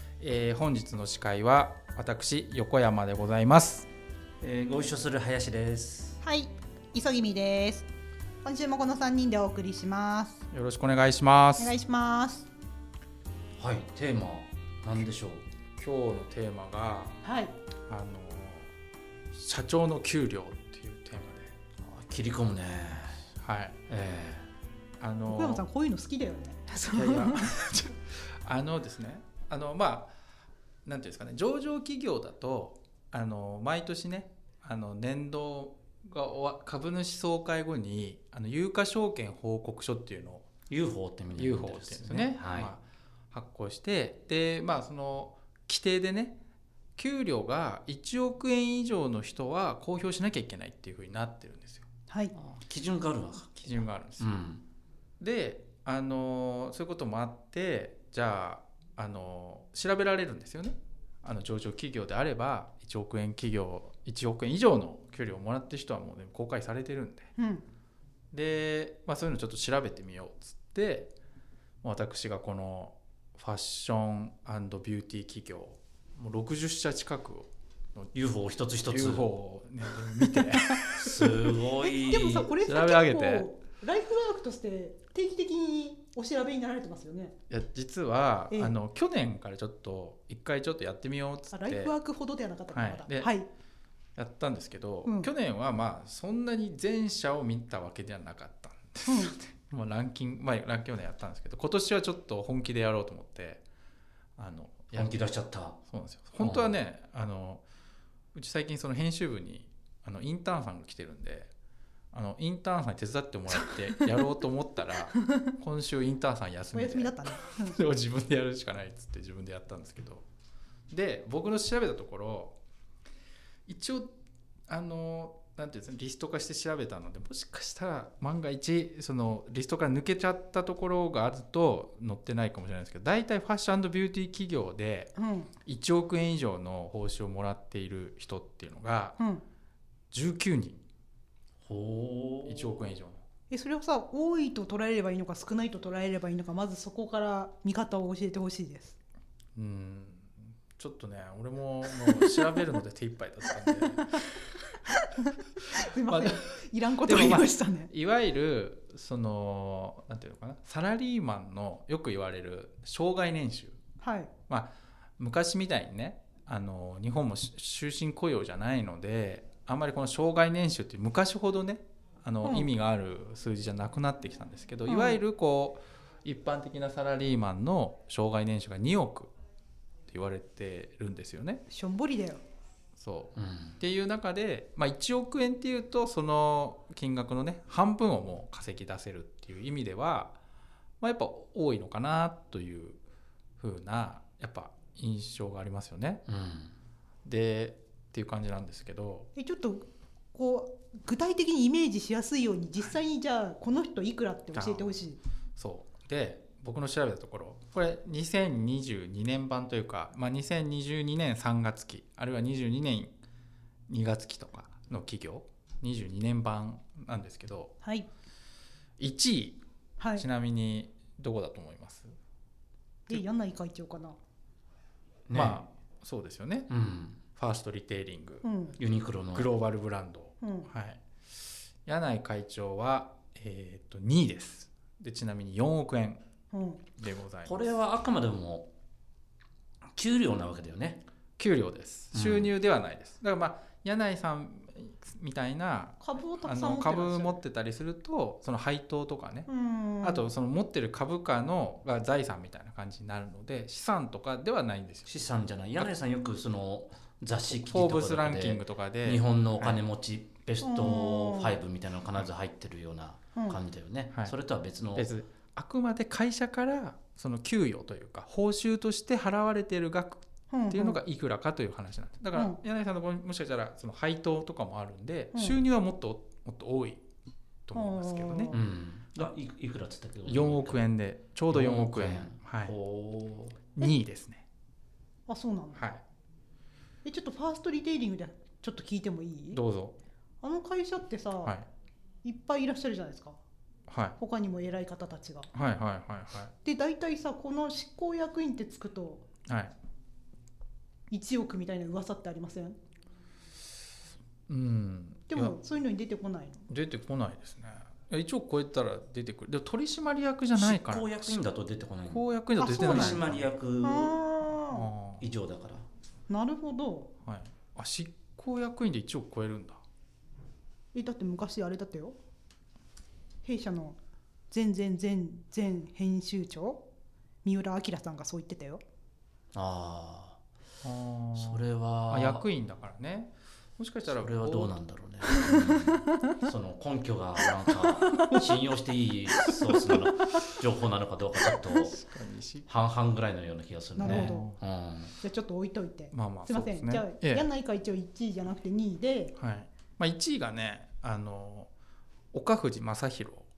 えー本日の司会は私横山でございますえーご一緒する林です。はい、急ぎみです。今週もこの三人でお送りします。よろしくお願いしますお願いします。はい、テーマなんでしょう。今日のテーマがはい。あの社長の給料っていうテーあ切り込むね。マではいえあの小山さんこういうの好きだよね。いやいやちょあのですねあのまあなんていうんですかね上場企業だとあの毎年ねあの年度が終わ株主総会後にあの有価証券報告書っていうのをー、UFO ってみんな言 UFO っていうんですね、はい。まあ、発行してでまあその規定でね給料が1億円以上の人は公表しなきゃいけないっていうふうになってるんですよはい。あ基準があるわ。基準があるんですうよ、ん。であのーそういうこともあってじゃあ、あのー調べられるんですよねあの上場企業であれば1億円企業1億円以上の給料をもらってる人はもう、ね、公開されてるんでうん。で、まあ、そういうのちょっと調べてみようっつってもう私がこのファッションビューティー企業もう60社近くを UFO を一つ一つ。 UFO を、ね、見 てすごい。でもさこれさ調べ上げて結構ライフワークとして定期的にお調べになられてますよね。いや実は、ええあの去年からちょっと一回ちょっとやってみようっつあっライてフワークほどではなかったかはいなまで だ。はい。やったんですけど、うん去年はまあそんなに全社を見たわけではなかったんでうんもうランキング、まあ、ランキングでやったんですけど今年はちょっと本気でやろうと思ってあのや本気出しちゃった。そうなんですよ本当はねあのうち最近その編集部にあのインターンさんが来てるんであのインターンさんに手伝ってもらってやろうと思 ったら今週インターンさん休おみで休みだったね。う んでも自分でやるしかないっつって自分でやったんですけどで僕の調べたところ一応あのなんていうんですかリスト化して調べたのでもしかしたら万が一そのリストから抜けちゃったところがあると載ってないかもしれないですけど大体ファッションビューティー企業でうん。 1億円以上の報酬をもらっている人っていうのがうん。 19人ほう。 1億円以上の。えそれをさ多いと捉えればいいのか少ないと捉えればいいのかまずそこから見方を教えてほしいです。うんちょっとね俺ももう調べるので手一杯だったんで。すいまあません。いらんこと言いましたね。いわゆるそのなんていうのかなサラリーマンのよく言われる障害年収はい。昔みたいにねあの日本もし終身雇用じゃないのであんまりこの障害年収って昔ほどねあの、うん意味がある数字じゃなくなってきたんですけど、うんいわゆるこう一般的なサラリーマンの障害年収が2億って言われてるんですよね。しょんぼりだよ。そううんっ。ていう中で、まあ、1億円っていうとその金額のね半分をもう稼ぎ出せるっていう意味では、まあ、やっぱ多いのかなというふうなやっぱ印象がありますよね。うん。でっていう感じなんですけどえちょっとこう具体的にイメージしやすいように実際にじゃあこの人いくらって教えてほしい。そうで僕の調べたところこれ2022年版というか、まあ、2022年3月期あるいは22年2月期とかの企業22年版なんですけどはい1位はいち。なみにどこだと思います、で柳井会長かな。ままあそうですよねあ。うん。ファーストリテイリング、うんユニクロの。グローバルブランド、うん。はい、柳井会長は、えー、と2位ですでちなみに4億円うん。でございますこれはあくまでも給料なわけだよね。給料ですうん収入ではないです、だからまあ柳井さんみたいな株をたあくさんの持ってらっしゃる。株持ってたりするとその配当とかね、うん。あとその持ってる株価のが財産みたいな感じになるので資産とかではないんですよ。資産じゃない。柳井さんよくその雑誌記事フォとーかブスランキンでグとかで日本のお金持ちベストうん5みたいなの必ず入ってるようなうん感じだよね、はいそれとは別の別あくまで会社からその給与というか報酬として払われている額っていうのがいくらかという話なんですだかうらん柳井さんの場合もしかしたらその配当とかもあるんでうん収入はもっともっと多いと思いますけどねううん、がいいくらっつったっけど4億円でちょうど4億円4億円はいほ2位ですねあそうなの。はいえちょっとファーストリテイリングでちょっと聞いてもいいどうぞあの会社ってさ、はいい、っぱいいらっしゃるじゃないですかはい他にも偉い方たちがはいはいはで大体さこの執行役員ってつくといはい1億みたいな噂ってありませんうんでいやもそういうのに出てこないの出てこないですねいや一応超えたら出てくるでも取締役じゃないから執行役員だと出てこない執の行役員だと出てない取あそうなん締役ああ以上だからあなるほどーはい、あ執行役員で1億超えるんだえだって昔あれだったよ弊社の前前前前編集長三浦明さんがそう言ってたよあああそそれれはあ役員だからねもしかしたらそれはどうなこんだろうねうんその根拠がなんか信用していいソースなの情報なのかどうかちょっと確かにし半々ぐらいのような気がするなるねほどうんじゃあちょっと置いといてまあまあすいません、じゃあ、ええやんないか一応1位じゃなくて2位ではいまあ、1位がねあの岡藤正宏